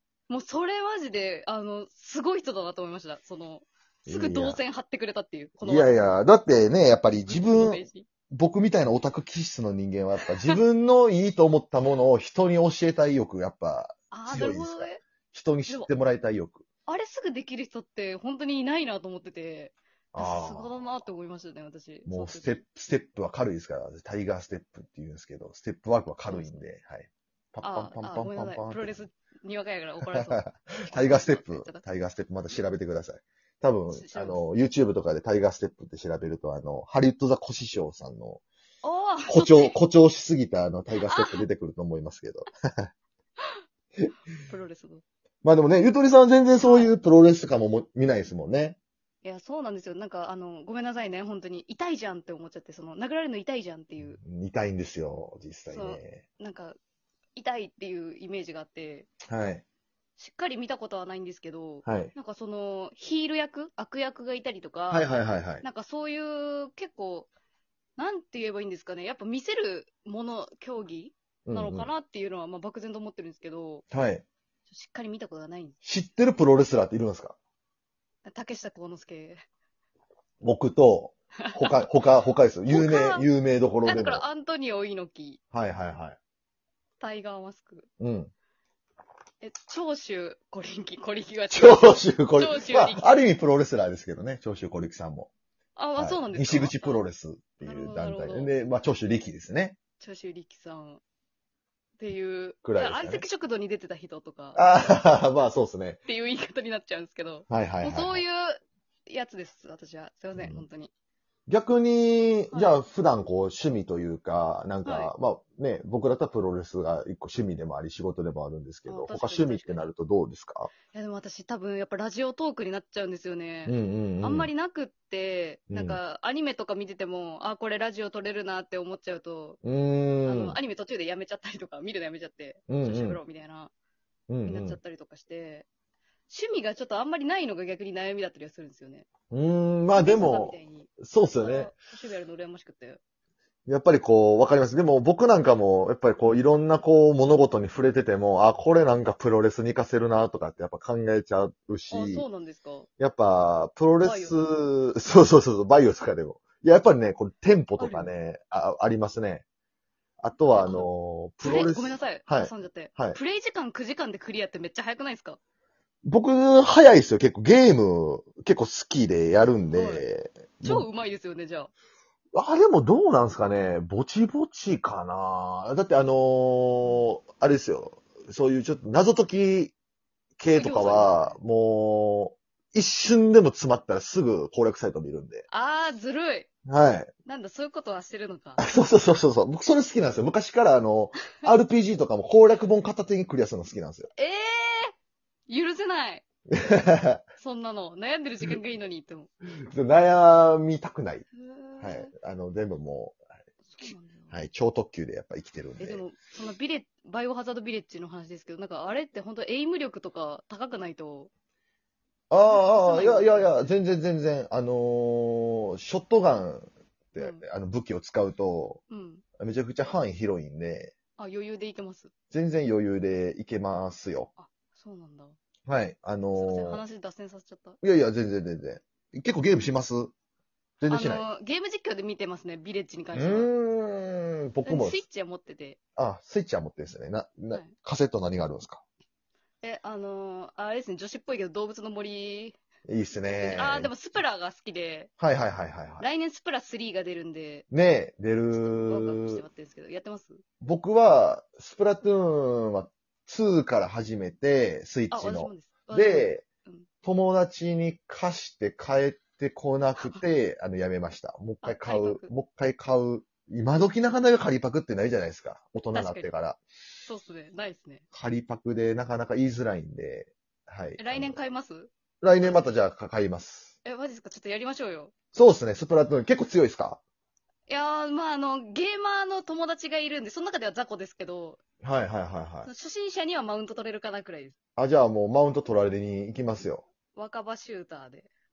もうそれマジで、あの、すごい人だなと思いました。その、すぐ動線貼ってくれたっていう、この。いやいや、だってね、やっぱり自ホームペ分ー、ジ僕みたいなオタク気質の人間は、やっぱ自分のいいと思ったものを人に教えたい欲、やっぱ、ああ、な強いるですほかどね。人に知ってもらいたい欲。あれすぐできる人って本当にいないなと思ってて、あすごあ。いなって思いましたね、私。もうそスの時テップ、ステップは軽いですから、タイガーステップって言うんですけど、ステップワークは軽いんで、はい。パあーあー、ごめんなさい。プロレスにわかやから怒られそう。 タイガーステップちょっと、タイガーステップまた調べてください。多分調べま、すあの、YouTube とかでタイガーステップって調べると、あの、ハリウッドザコシショウさんのおー誇張、誇張しすぎたあのタイガーステップ出てくると思いますけど。 プロレスの。いまあでもね、ゆとりさんは全然そういうプロレスとかもも見ないですもんね。や、そうなんですよ。なんか、あの、ごめんなさいね、本当に。痛いじゃんって思っちゃって、その、殴られるの痛いじゃんっていう、痛いんですよ、実際ね。なんか、痛いっていうイメージがあって、はい。しっかり見たことはないんですけど、はい。なんかその、ヒール役悪役がいたりとか、はいはいはいはい。なんかそういう、結構、なんて言えばいいんですかね、やっぱ見せるもの、競技なのかなっていうのは、まあ、漠然と思ってるんですけど、うんうんはい。しっかり見たことがないんで知ってるプロレスラーっているんですかす。竹下幸之助。僕と、 他、他、他ですよ。有名、有名どころあでだも。かはら、アントニオ猪木、いはいはタイガーマスク。い。うん。え、長州小力、小力は違う。長州小長州力。ま力あ、ある意味プロレスラーですけどね、長州小力さんも。あ、はあいそうなんですか西口プロレスっていうな団るほどなるほ体どで、まあ、長州力ですね。長州力さん。っていう。ぐらいですかね相席食堂に出てた人とか。ああ、まあそうですね。っていう言い方になっちゃうんですけど。はいはいはい、。もうそういううやつです、私は。すいません、うん本当に。逆に、はいじゃあ普段こう趣味というか、なんか、はまあね、僕だったらプロレスが一個趣味でもあり仕事でもあるんですけど、あ確他かに趣味ってなるとどうですかいや、でも私多分やっぱラジオトークになっちゃうんですよね。うんうん、うん。あんまりなくって、うんなんかアニメとか見てても、あ、これラジオ撮れるなって思っちゃうと、うあーん。の、アニメ途中でやめちゃったりとか、見るのやめちゃって、うんうん調子ぶろうみたいな、うんになっちゃったりとかして、趣味がちょっとあんまりないのが逆に悩みだったりはするんですよね。うん。うーん、まあでも竹、下さんみたいにそうっすよね。。趣味やるの羨ましくて。やっぱりこう、わかります。でも僕なんかも、やっぱりこう、いろんなこう、物事に触れてても、あ、これなんかプロレスに活かせるなとかってやっぱ考えちゃうしあ、、そうなんですか。やっぱ、プロレス、そうそうそうそう、バイオとかでも。いや、やっぱりね、これ店舗とかね、あありますね。あとはあの、ププロレレイ、スごめん、なさい。はい挟んじゃって。はいプレイ時間9時間でクリアってめっちゃ早くないですか僕、早いですよ、結構。ゲーム、結構好きでやるんはで。超うまいですよね、じゃあ。あ、でもどうなんすかね。ぼちぼちかな。だってあのーあれですよ。そういうちょっと謎解き系とかは、もう、一瞬でも詰まったらすぐ攻略サイト見るんで。あー、ずるい。はい。なんだ、そういうことはしてるのか。そうそうそうそうそう。僕それ好きなんですよ。昔からあの、RPG とかも攻略本片手にクリアするの好きなんですよ。 ええー、許せない。そんなの。悩んでる時間がいいのにって思う。悩みたくない。はへーい。あの、全部もそうなんだよう、はい、超特急でやっぱ生きてるんで。え、でも、そのビレ、バイオハザードビレッジの話ですけど、なんかあれって本当エイム力とか高くないと、ああああ、いやいやいや、全然全然、あのーショットガンって、うんあの武器を使うと、うん。めちゃくちゃ範囲広いんで、あ、余裕でいけます。全然余裕でいけますよ。あ、そうなんだ。はい。あのすいません、ー話脱線させちゃった。いやいや、全然全然。結構ゲームします全然しない。あの、ゲーム実況で見てますね、ビレッジに関うしては。ーん、僕もスイ、ッチは持ってて。あ、スイッチは持ってるんですよね。な、なはい、カセット何があるんですかえ、あのーあれですね、女子っぽいけど動物の森。いいっすね。あー、でもスプラが好きで、はいはいはいはい、はい。来年スプラ3が出るんで、ねえ、出ちょっとワクワクしてる待ってですけど、やってます僕は、スプラトゥーンは2から始めて、スイッあ、チ私のも。です。私もす、でうん、友達に貸して帰ってこなく て、あの、やめました。もう一回買あう借りパ。クもう一回買う。今時なかなか借りパクってないじゃないですか。大人になってから。そうっすね。ないですね。借りパクでなかなか言いづらいんで、はい。来あ年の買います来年またじゃあか買います。え、マジですかちょっとやりましょうよ。そうですね、スプラトゥーン結構強いですかいやー、まあ、あの、ゲーマーの友達がいるんで、その中では雑魚ですけど、はいはいはいはい。初心者にはマウント取れるかなくらいです。あ、じゃあもうマウント取られに行きますよ。若葉シューターで。